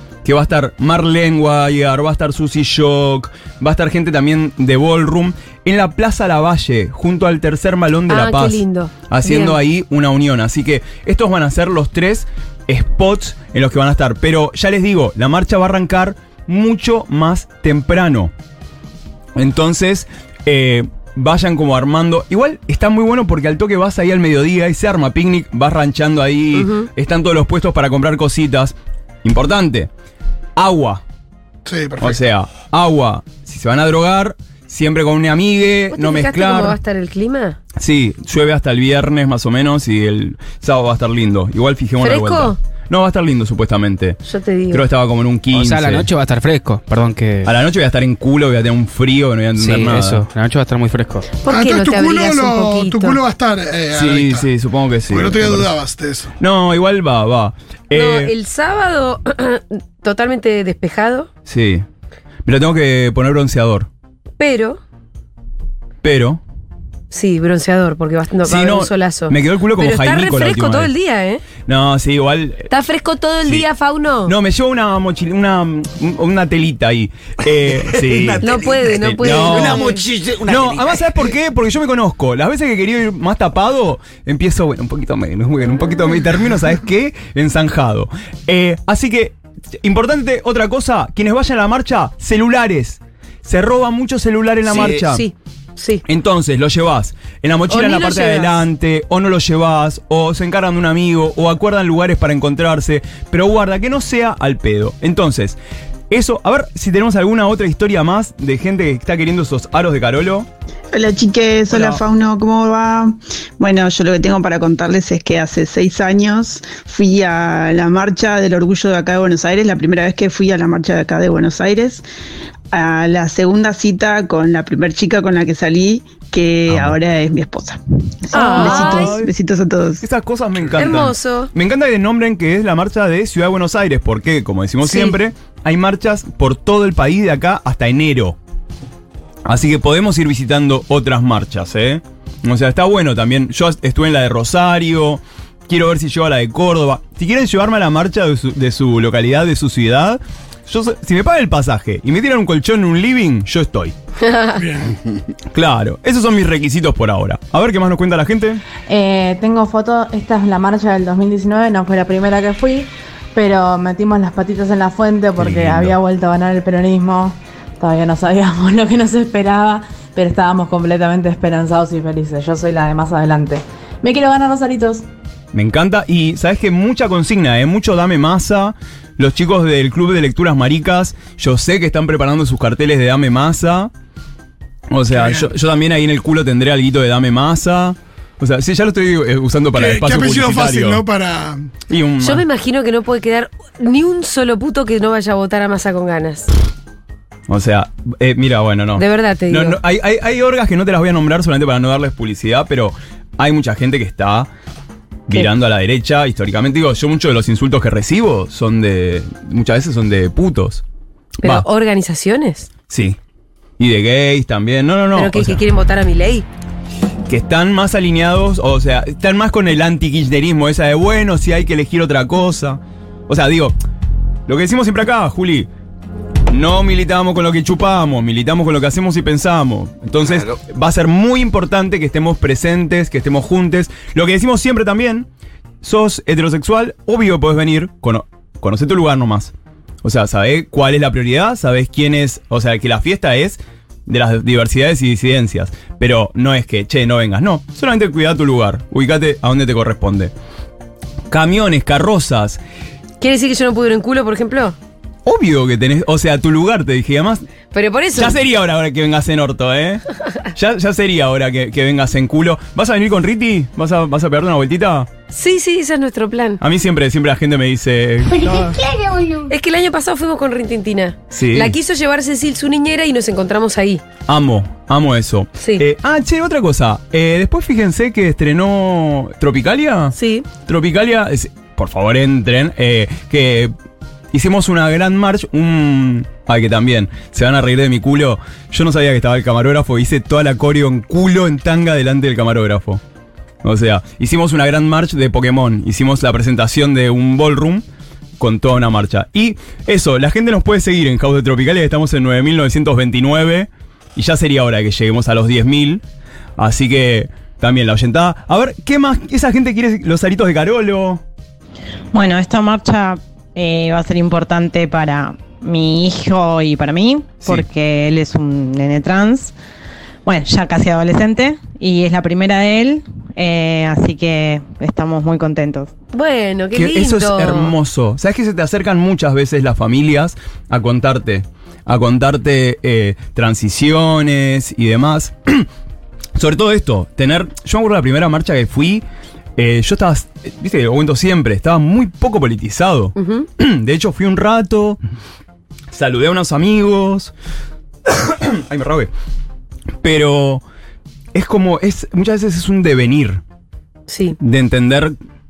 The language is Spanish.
Que va a estar Marlene Guayar, va a estar Susie Shock, va a estar gente también de Ballroom en la Plaza Lavalle, junto al tercer malón de Ah, La qué Paz. lindo. Haciendo Bien. ahí ahí una unión. Así que estos van a ser los tres spots en los que van a estar. Pero ya les digo, la marcha va a arrancar mucho más temprano. Entonces, eh, vayan como armando. Igual está muy bueno porque al toque vas ahí al mediodía y se arma picnic, vas ranchando ahí. Están todos los puestos para comprar cositas. Importante, agua. Sí, perfecto. Ah. O sea, agua. Si se van a drogar, siempre con un amigue, ¿Vos te no fijaste mezclar. ¿Cómo va a estar el clima? Sí, llueve hasta el viernes más o menos y el sábado va a estar lindo. Igual fijemos la ¿Fresco? vuelta. No, va a estar lindo supuestamente. Yo te digo. Creo que estaba como en un 15. O sea, la noche va a estar fresco. Perdón que. A la noche voy a estar en culo, voy a tener un frío, que no voy a entender Sí, nada. eso. La noche va a estar muy fresco. ¿Por Ah, qué no entonces te tu, culo abrigás lo- un poquito? tu culo va a estar. eh, a la Sí, vista. sí, supongo que sí. Porque no te dudabas de eso. No, igual va, va. No, Eh, el sábado totalmente despejado, Sí. Pero tengo que poner bronceador. pero Pero. Sí, bronceador, porque va, no, Sí, va a haber no, un solazo. me quedó el culo como Pero está Jaimico la refresco última todo vez. el día, ¿eh? No, sí, igual. eh, Está fresco todo el Sí. día, Oh. Fauno. No, me llevo una mochila, una, una telita ahí. Eh, sí. Este, Una No puede, no puede. No. Una puede. mochila. una no, telita. además, ¿sabes por qué? Porque yo me conozco. Las veces que quería ir más tapado, empiezo, bueno, un poquito menos, bueno, un poquito menos. Y termino, ¿sabes qué? Ensanjado. Eh, así que, importante, otra cosa, quienes vayan a la marcha, celulares. Se roba mucho celular en la Sí, marcha. Sí, sí. Entonces, lo llevas en la O mochila en ni la lo parte de llevas. adelante, o no lo llevas, o se encargan de un amigo, o acuerdan lugares para encontrarse, pero guarda que no sea al pedo. Entonces, eso, a ver si tenemos alguna otra historia más de gente que está queriendo esos aros de Carolo. Hola chiques, hola, Hola. Fauno, ¿cómo va? Bueno, yo lo que tengo para contarles es que hace seis años fui a la marcha del orgullo de acá de Buenos Aires, la primera vez que fui a la marcha de acá de Buenos Aires, a la segunda cita con la primer chica con la que salí, que Amo. ahora es mi esposa. Ay. Besitos, besitos a todos. Esas cosas me encantan. Hermoso. Me encanta que nombren que es la marcha de Ciudad de Buenos Aires, porque, como decimos Sí. siempre, hay marchas por todo el país de acá hasta enero. Así que podemos ir visitando otras marchas, ¿eh? O sea, está bueno también. Yo est- estuve en la de Rosario. Quiero ver si llevo a la de Córdoba. Si quieren llevarme a la marcha de su, de su localidad, de su ciudad, yo so- si me pagan el pasaje y me tiran un colchón en un living, yo estoy. Claro, esos son mis requisitos por ahora. A ver qué más nos cuenta la gente. Eh, tengo foto, esta es la marcha del 2019, no fue la primera que fui, pero metimos las patitas en la fuente porque lindo. había vuelto a ganar el peronismo. Todavía no sabíamos lo que nos esperaba, pero estábamos completamente esperanzados y felices. Yo soy la de más adelante. Me quiero ganar Rosaritos. Me encanta. Y sabes que mucha consigna, ¿eh? mucho dame masa. Los chicos del Club de Lecturas Maricas, yo sé que están preparando sus carteles de dame masa. O sea, yo, yo también ahí en el culo tendré algo de dame masa. O sea, sí, ya lo estoy eh, usando para el Qué, qué espacio apellido publicitario. fácil, ¿no? Para. Y un Yo me imagino que no puede quedar ni un solo puto que no vaya a votar a masa con ganas. O sea, eh, mira, bueno, no. De verdad te digo. No, no, hay, hay- hay orgas que no te las voy a nombrar solamente para no darles publicidad, pero hay mucha gente que está mirando a la derecha históricamente. Digo, yo muchos de los insultos que recibo son de. Muchas veces son de putos. Pero Va, organizaciones. sí. Y de gays también. No, no, no. pero que, o sea, que quieren votar a mi ley. que están más alineados, o sea, están más con el anti-kirchnerismo, esa de bueno, si hay que elegir otra cosa. O sea, digo, lo que decimos siempre acá, Juli, no militamos con lo que chupamos, militamos con lo que hacemos y pensamos. Entonces, Claro. va a ser muy importante que estemos presentes, que estemos juntos. Lo que decimos siempre también, sos heterosexual, obvio que podés venir, cono conoce tu lugar nomás. O sea, sabés cuál es la prioridad, sabés quién es, o sea, que la fiesta es de las diversidades y disidencias. Pero no es que, che, no vengas, no. Solamente cuida tu lugar, ubicate a donde te corresponde. Camiones, carrozas, ¿Quiere decir que yo no pude ir en culo, por ejemplo? obvio que tenés, o sea, tu lugar, te dije, y además Pero por eso. ya sería hora ahora que vengas en orto, ¿eh? Ya, ya sería hora que, que vengas en culo. ¿Vas a venir con Riti? ¿Vas a, ¿Vas a pegarte una vueltita? Sí, sí, ese es nuestro plan. A mí siempre, siempre la gente me dice. "No". Es que el año pasado fuimos con Rintintina. Sí. La quiso llevar Cecil, su niñera, y nos encontramos ahí. Amo, amo eso. Sí. Eh, ah, che, otra cosa. Eh, después fíjense que estrenó Tropicalia. Sí. Tropicalia, es- por favor entren, eh, que hicimos una gran march, un... Ay, que también, se van a reír de mi culo. Yo no sabía que estaba el camarógrafo, hice toda la coreo en culo, en tanga, delante del camarógrafo. O sea, hicimos una gran march de Pokémon, hicimos la presentación de un ballroom con toda una marcha. Y eso, la gente nos puede seguir en House de Tropicalia, estamos en 9929 y ya sería hora de que lleguemos a los 10.000. Así que también la oyentada. A ver, ¿qué más? Esa gente quiere los aritos de Carolo. Bueno, esta marcha eh, va a ser importante para mi hijo y para mí, Sí. porque él es un nene trans, bueno, ya casi adolescente, y es la primera de él, eh, así que estamos muy contentos. Bueno, qué Que lindo. eso es hermoso. Sabes que se te acercan muchas veces las familias a contarte, a contarte eh, transiciones y demás. Sobre todo esto, tener. Yo me acuerdo la primera marcha que fui. eh, yo estaba, eh, viste, lo cuento siempre, estaba muy poco politizado. Ujú. De hecho, fui un rato, saludé a unos amigos. Ay, me rogué. Pero es como, es, muchas veces es un devenir Sí. de entender